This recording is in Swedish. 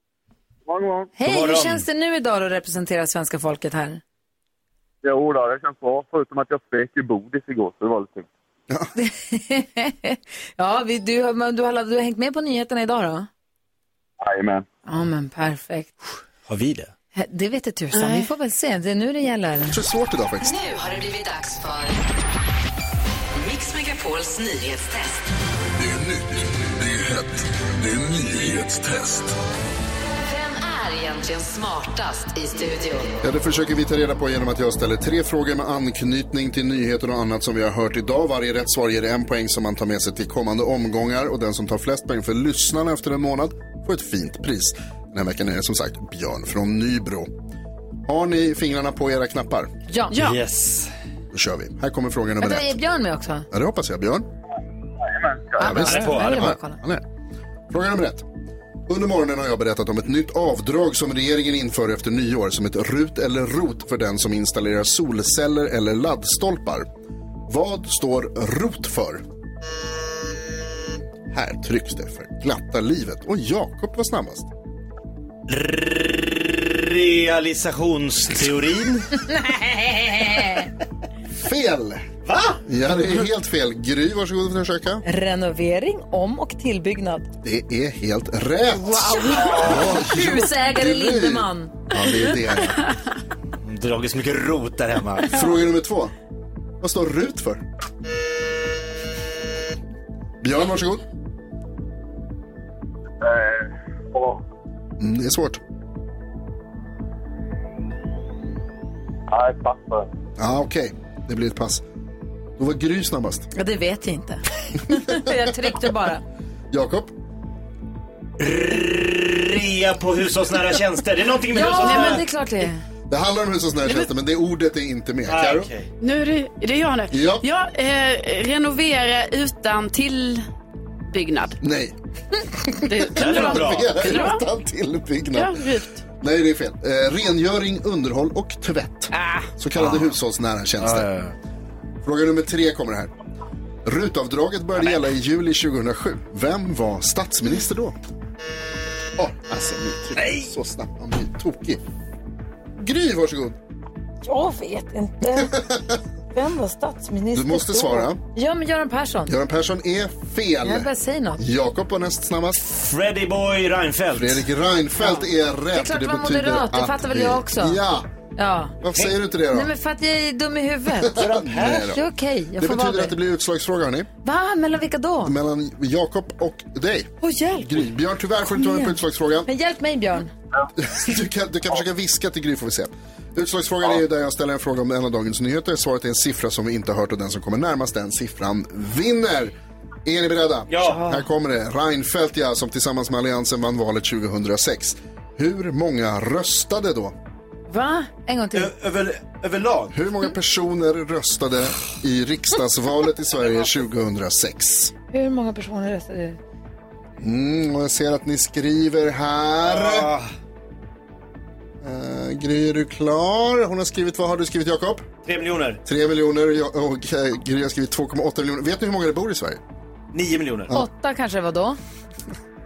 God Hej, hur morgon. känns det nu idag att representera svenska folket här? Jo då, det känns bra. Förutom att jag spek i bodis igår, så det var lite tungt. Ja, vi, du, har- men du, har, du har hängt med på nyheterna idag då? Jajamän. Ja, men perfekt. Har vi det? Det vet jag tusan, vi får väl se. Det är nu det gäller. Jag tror det är svårt idag faktiskt. Nu har det blivit dags för Mix Megapols nyhetstest. Det är nytt, det är hett, det är nyhetstest. Vem är egentligen smartast i studion? Ja, det försöker vi ta reda på genom att jag ställer tre frågor med anknytning till nyheter och annat som vi har hört idag. Varje rätt svar ger en poäng som man tar med sig till kommande omgångar och den som tar flest poäng för lyssnarna efter en månad får ett fint pris. Den här veckan är det som sagt Björn från Nybro. Har ni fingrarna på era knappar? Ja. Yes. Då kör vi. Här kommer fråga nummer Vänta, ett. är Björn med också? Ja, det hoppas jag. Björn? Ja, visst. han är på, han är på. Ja, han är. Fråga nummer ett. Under morgonen har jag berättat om ett nytt avdrag som regeringen inför efter nyår som ett RUT eller ROT för den som installerar solceller eller laddstolpar. Vad står ROT för? Här trycks det för glatta livet och Jakob var snabbast. Realisationsteorin. Fel! Va? Ja, det är helt fel. Gry, varsågod och försöka. Renovering, om och tillbyggnad. Det är helt rätt. Wow! Ja, Husägare Gry. Lindeman. Ja, det är det. Dragit så mycket rot där hemma. Fråga nummer två. Vad står RUT för? Björn, varsågod. Mm, det är svårt. Nej, pappa. ah, okej. Det blir ett pass. Då var Gry snabbast. Ja, det vet jag inte. jag tryckte bara. Jakob? Rea på hushållsnära tjänster. Det är någonting med Ja, hushållsnära. men det är klart det är. Det handlar om hushållsnära tjänster, men det ordet är inte med. Ah, Karo? okej. Nu är det, är det jag nu. Ja. eh, renovera utan tillbyggnad. Nej. Det kunde vara Kunde det vara? Utan tillbyggnad. Ja, rut. Nej, det är fel. Eh, rengöring, underhåll och tvätt. Så kallade Ah. hushållsnära tjänster. Fråga nummer tre kommer här. Rutavdraget började gälla i juli 2007. Vem var statsminister då? Åh, alltså nu trycker jag så snabbt. Man blir tokig. Gry, varsågod. Jag vet inte. Vem var statsminister? Du måste då? svara. Ja, men Göran Persson. Göran Persson är Jag fel. bara säger något. Jakob var näst snabbast. Freddy Boy Reinfeldt. Fredrik Reinfeldt är rätt. Det är klart och det var betyder moderat, det att fattar väl vi- jag också. Ja. Ja. Varför säger du inte det då? Nej, men för att jag är dum i huvudet. Göran Persson. Det är okej, jag det får vara betyder att det. det blir utslagsfråga, hörni. Va, mellan vilka då? Mellan Jakob och dig. Åh, hjälp! Gry. Björn, tyvärr får du inte vara med på igen. utslagsfrågan. Men hjälp mig, Björn. Du kan, du kan försöka viska till Gry får vi se. Utslagsfrågan är ju där jag ställer en fråga om en av dagens nyheter. Svaret är en siffra som vi inte har hört och den som kommer närmast den siffran vinner. Är ni beredda? Ja. Här kommer det. Reinfeldt ja, som tillsammans med Alliansen vann valet 2006. Hur många röstade då? Va? En gång till. Över, överlag? Hur många personer röstade i riksdagsvalet i Sverige 2006? Hur många personer röstade? Mm, och jag ser att ni skriver här. Eh, Gry, är du klar? Hon har skrivit, vad har du skrivit Jakob? Tre miljoner. 3 miljoner jag- och eh, Gry har skrivit 2,8 miljoner. Vet ni hur många det bor i Sverige? Nio miljoner. Ja. Åtta kanske det var då.